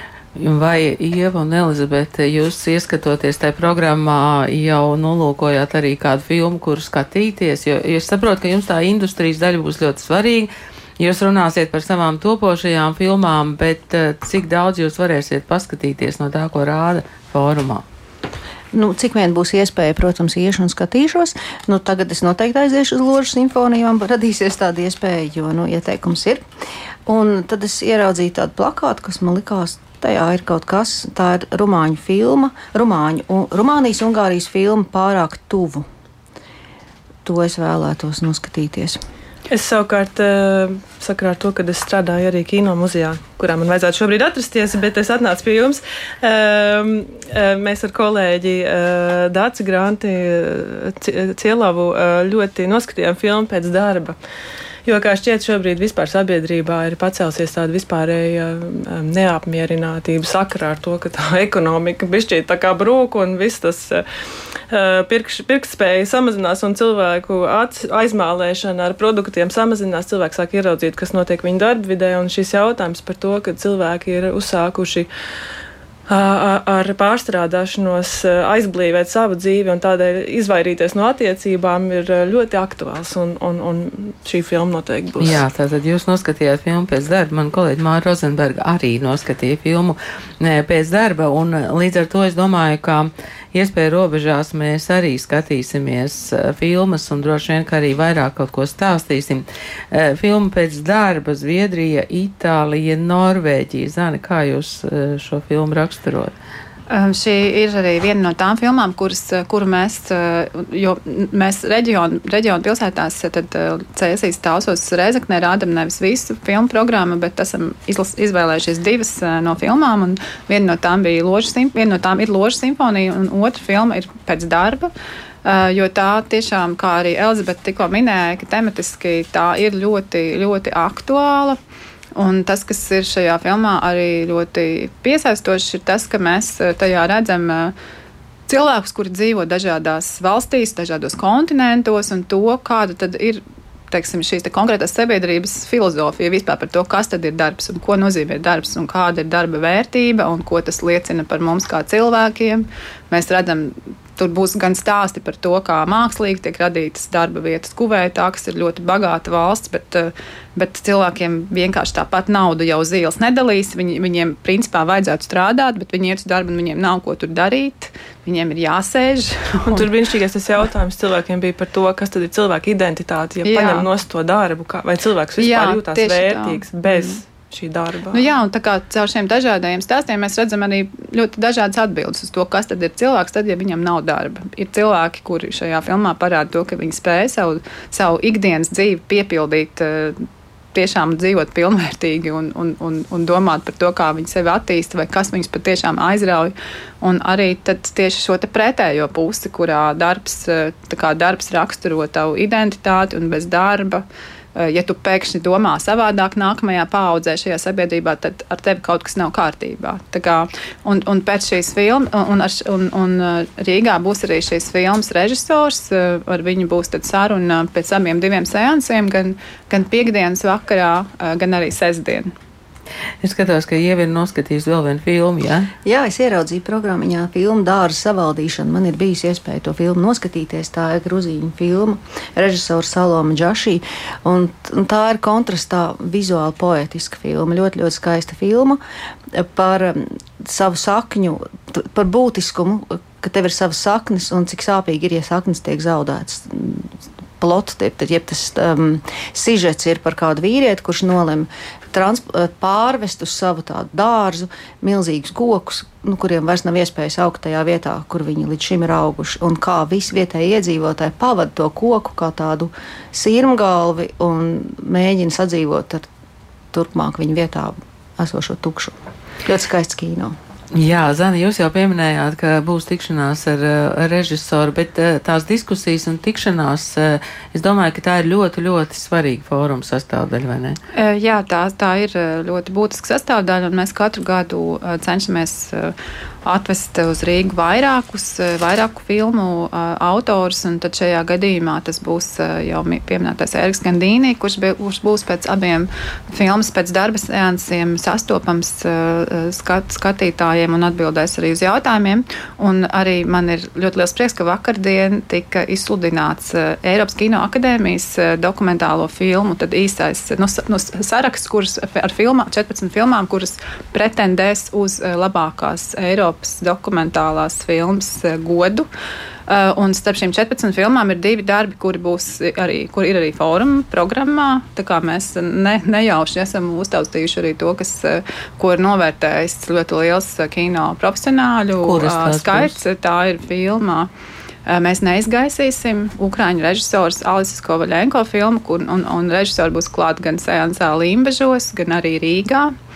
Vai Ieva un Elizabete, jūs ieskatoties tajā programmā, jau nolūkojāt arī kādu filmu, kuru skatīties? Jo, es saprotu, ka jums tā industrijas daļa būs ļoti svarīga. Jūs runāsiet par savām topošajām filmām, bet uh, cik daudz jūs varēsiet paskatīties no tā, ko rāda fórumā? Nu, cik vien būs iespēja, protams, iešu un skatīšos. Nu, tagad es noteikti aiziešu uz Ložas simfoniju, man radīsies tāda iespēja, jo nu, ieteikums ir. Un tad es ieraudzīju tādu plakātu, kas man likās Tajā ir kaut kas, tā ir rumāņu filma, rumāņu, un, Rumānijas, Ungārijas filma pārāk tuvu. To es vēlētos noskatīties. Es savukārt uh, sakarā ar to, ka es strādāju arī kino muzejā, kurā man vajadzētu šobrīd atrasties, bet es atnācu pie jums. Uh, uh, mēs ar kolēģi uh, Dāci Granti Cielavu ļoti noskatījām filmu pēc darba. Jo, kā šķiet, šobrīd vispār sabiedrībā ir pacelsies tāda vispārēja um, neapmierinātība sakarā ar to, ka tā ekonomika bišķīt tā kā brūk un viss tas uh, pirkš, pirktspēja samazinās un cilvēku aizmālēšana ar produktiem samazinās. Cilvēki sāk ieraudzīt, kas notiek viņu darbvidē un šis jautājums par to, ka cilvēki ir uzsākuši ar pārstrādāšanos aizblīvēt savu dzīvi un tādēļ izvairīties no attiecībām ir ļoti aktuāls. Un, un, un šī filma noteikti būs. Jā, tātad jūs noskatījāt filmu pēc darba. Man kolēģi Māra Rozenberga arī noskatīja filmu pēc darba. Un līdz ar to es domāju, ka iespēju robežās mēs arī skatīsimies uh, filmas un droši vien, ka arī vairāk kaut ko stāstīsim. Uh, filma pēc darba Zviedrija, Itālija, Norvēģija. Zani, kā jūs uh, šo filmu raksturot? Um, šī ir arī viena no tām filmām, kuras, uh, kuru mēs, uh, jo mēs reģionu, reģionu pilsētās, tad uh, Cēsīs Tausos Reizeknē rādam nevis visu filmu programmu, bet esam izlas, izvēlējušies divas no filmām, un viena no tām bija Loža, viena no tām ir Loža simfonija, un otra filma ir pēc darba. Uh, jo tā tiešām, kā arī Elizabete tikko minēja, ka tematiski tā ir ļoti, ļoti aktuāla. Un tas, kas ir šajā filmā arī ļoti piesaistošs, ir tas, ka mēs eh, tajā redzam eh, cilvēkus, kuri dzīvo dažādās valstīs, dažādos kontinentos, un to, kāda tad ir teiksim, šīs te konkrētās sabiedrības filozofija vispār par to, kas tad ir darbs un ko nozīmē darbs un kāda ir darba vērtība un ko tas liecina par mums kā cilvēkiem. Mēs redzam Tur būs gan stāsti par to, kā mākslīgi tiek radītas darba vietas Kuveitā, kas ir ļoti bagāta valsts, bet, eh, bet cilvēkiem vienkārši tāpat naudu jau ielas nedalīs. Viņi, viņiem principā vajadzētu strādāt, bet viņi iet uz darbu un viņiem nav ko tur darīt. Viņiem ir jāsēž. Un... Un tur brīnišķīgais tas jautājums cilvēkiem bija par to, kas tad ir cilvēka identitāte. Ja Jā. paņem no to darbu, kā, vai cilvēks vispār Jā, jūtas vērtīgs tā. bez. Mm šī darba. Nu, jā, un tā kā caur šiem dažādiem stāstiem mēs redzam arī ļoti dažādas atbildes uz to, kas tad ir cilvēks, tad, ja viņam nav darba. Ir cilvēki, kuri šajā filmā parāda to, ka viņi spēj savu, savu ikdienas dzīvi piepildīt. Eh, tiešām dzīvot pilnvērtīgi un, un, un, un domāt par to, kā viņi sevi attīsta, vai kas viņus patiešām aizrauj. Un arī tieši šo pretējo pusi, kurā darbs, eh, darbs raksturo tavu identitāti un bez darba. Uh, ja tu pēkšņi domā savādāk nākamajā paudzē šajā sabiedrībā, tad ar tevi kaut kas nav kārtībā. Kā, un, un pēc šīs filmas, un, un, un eh, Rīgā būs arī šīs filmas režisors, eh, ar viņu būs saruna pēc abiem diviem seansiem, gan, gan piekdienas vakarā, gan arī sestdien. Es skatos, ka Ieva ir noskatījusi vēl vienu filmu. Ja? Jā, es ieraudzīju programmā filmu Dārza savaldīšana. Man ir bijusi iespēja to filmu noskatīties. Tā ir grūzīņa filma, režisors Saloma Džašī. Un, un tā ir kontrastā vizuāli poetiska filma. Ļoti, ļoti skaista filma par um, savu sakņu, par būtiskumu, ka tev ir savas saknes un cik sāpīgi ir, ja saknes tiek zaudētas plots, jeb tas um, sižets ir par kādu vīrieti, kurš nolem pārvest uz savu tādu dārzu milzīgus kokus, nu, kuriem vairs nav iespējas augt tajā vietā, kur viņi līdz šim ir auguši. Un kā visi vietējie iedzīvotāji pavada to koku kā tādu sirmgalvi un mēģina sadzīvot ar turpmāk viņa vietā esošo tukšu. Ļoti skaists kino. Jā, Zana, jūs jau pieminējāt, ka būs tikšanās ar, ar režisoru, bet eh, tās diskusijas un tikšanās, eh, es domāju, ka tā ir ļoti, ļoti svarīga fóruma sastāvdaļa, vai ne? Jā, tā, tā ir ļoti būtiska sastāvdaļa, un mēs katru gadu cenšamies atvest uz Rīgu vairākus, vairāku filmu autors, un tad šajā gadījumā tas būs jau pieminētais Eriks Gandīnī, kurš, bija, kurš būs pēc abiem filmas pēc darba seansiem sastopams skat, skatītājiem un atbildēs arī uz jautājumiem. Un arī man ir ļoti liels prieks, ka vakardien tika izsludināts Eiropas Kino akadēmijas dokumentālo filmu īsais nu, nu, saraksts, kuras ar filmā, 14 filmām, kuras pretendēs uz labākās Eiropas Eiropas dokumentālās filmas eh, godu. Uh, un starp šīm 14 filmām ir divi darbi, kuri, arī, kuri ir arī fóruma programmā. Mēs ne, nejauši esam uztaustījuši arī to, kas, eh, ko ir novērtējis ļoti liels kino profesionāļu skaits. Tā ir filmā. Mēs neizgaisīsim Ukrāņu režisors Alises Kovaļenko filmu, kur, un, un režisori būs klāt gan Sēnsā Limbažos, gan arī Rīgā.